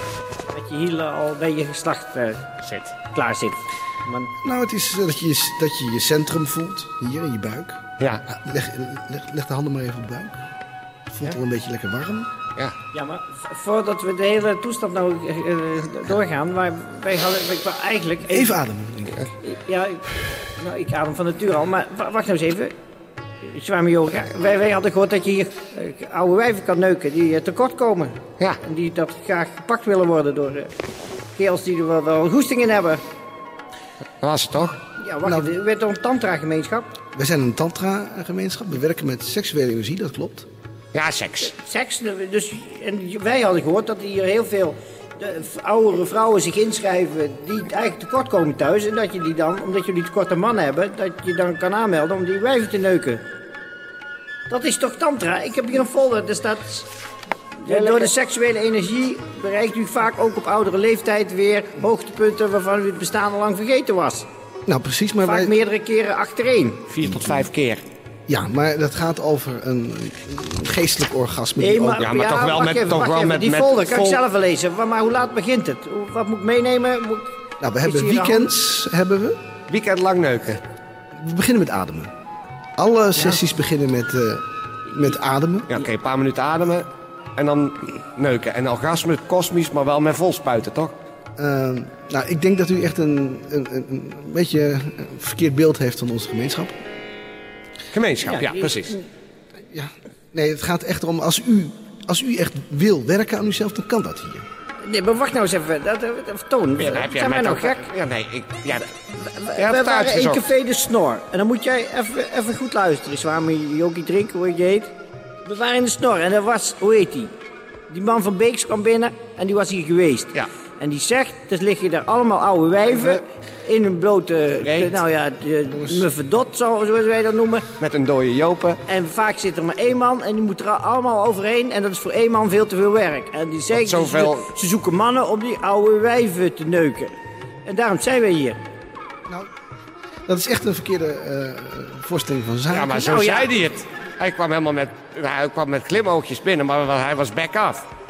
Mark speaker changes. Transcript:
Speaker 1: Dat je hielen al bij je geslacht eh,
Speaker 2: zit.
Speaker 1: klaar zit. Maar,
Speaker 3: Nou, het is eh, dat je je, dat je je centrum voelt. Hier in je buik.
Speaker 2: Ja,
Speaker 3: Ah, Leg, leg, leg de handen maar even op de buik. Voelt wel een beetje lekker warm.
Speaker 2: ja.
Speaker 1: Ja, maar v- voordat we de hele toestand nou eh, doorgaan, maar wij hadden ik wou eigenlijk...
Speaker 3: Even ademen. denk ik.
Speaker 1: Ja, ik, nou, ik adem van nature al, maar wa- wacht nou eens even. Swami Yoga, wij, wij hadden gehoord dat je hier eh, oude wijven kan neuken die eh, tekortkomen.
Speaker 2: Ja.
Speaker 1: En die dat graag gepakt willen worden door eh kerels die er wel, wel goesting in hebben.
Speaker 2: Dat was het toch?
Speaker 1: Ja, wacht even, u bent toch een tantra-gemeenschap?
Speaker 3: Wij zijn een tantra-gemeenschap. We werken met seksuele energie, dat klopt.
Speaker 2: Ja, seks.
Speaker 1: Seks, dus, en wij hadden gehoord dat hier heel veel de, oudere vrouwen zich inschrijven die eigenlijk tekort komen thuis. En dat je die dan, omdat jullie tekort aan mannen hebben, dat je dan kan aanmelden om die wijven te neuken. Dat is toch tantra? Ik heb hier een folder, daar staat... door de seksuele energie bereikt u vaak ook op oudere leeftijd weer hoogtepunten waarvan u het bestaan al lang vergeten was.
Speaker 3: Nou, precies, maar
Speaker 1: Vaak
Speaker 3: wij...
Speaker 1: meerdere keren achtereen.
Speaker 2: Vier tot vijf keer.
Speaker 3: Ja, maar dat gaat over een een geestelijk orgasme. die
Speaker 1: Nee, maar,
Speaker 3: ook-
Speaker 2: Ja, maar toch wel
Speaker 1: wacht
Speaker 2: met-
Speaker 1: even,
Speaker 2: toch
Speaker 1: wacht
Speaker 2: wel
Speaker 1: even.
Speaker 2: met-
Speaker 1: die
Speaker 2: met
Speaker 1: folder kan
Speaker 2: vol-
Speaker 1: ik zelf wel lezen. Maar, maar hoe laat begint het? Hoe- Wat moet ik meenemen? Moet ik-
Speaker 3: Nou, we
Speaker 1: Is
Speaker 3: hebben
Speaker 1: hier een
Speaker 3: weekends, hebben we.
Speaker 2: Weekend lang neuken.
Speaker 3: We beginnen met ademen. Alle sessies beginnen met, eh, met ademen.
Speaker 2: Ja, oké, een paar minuten ademen. En dan neuken. En orgasme kosmisch, maar wel met vol spuiten, toch?
Speaker 3: Ehm, nou, ik denk dat u echt een, een, een, een beetje een verkeerd beeld heeft van onze gemeenschap.
Speaker 2: Gemeenschap, ja, precies.
Speaker 3: ja. Nee, het gaat echt om als u, als u echt wil werken aan uzelf, dan kan dat hier.
Speaker 1: Nee, maar wacht nou eens even. Dat, dat, dat- toon,
Speaker 2: Ja, dan heb jij
Speaker 1: zijn wij
Speaker 2: mij
Speaker 1: nou
Speaker 2: toch-
Speaker 1: gek?
Speaker 2: Ja, nee, ik... Ja,
Speaker 1: We
Speaker 2: hebt het
Speaker 1: waren in
Speaker 2: uitgezocht.
Speaker 1: Café de Snor. En dan moet jij even, even goed luisteren. Is waarom je Jokie drinken, hoe je heet. We waren in de Snor en dat was, hoe heet die? Die man van Beeks kwam binnen en die was hier geweest.
Speaker 2: Ja.
Speaker 1: En die zegt, dus liggen daar allemaal oude wijven in een blote,
Speaker 2: Reet.
Speaker 1: nou ja, de- muffedot, zo- zoals wij dat noemen.
Speaker 2: met een dode jopen.
Speaker 1: En vaak zit er maar één man en die moet er allemaal overheen. En dat is voor één man veel te veel werk. En die zegt,
Speaker 2: zoveel-
Speaker 1: ze, ze zoeken mannen om die oude wijven te neuken. En daarom zijn wij hier.
Speaker 3: Nou, dat is echt een verkeerde eh, voorstelling van zaken.
Speaker 2: Ja, maar zo
Speaker 1: Nou, ja.
Speaker 2: zei hij het. Hij kwam helemaal met, nou, hij kwam met glimoogjes binnen, maar wa- hij was back af.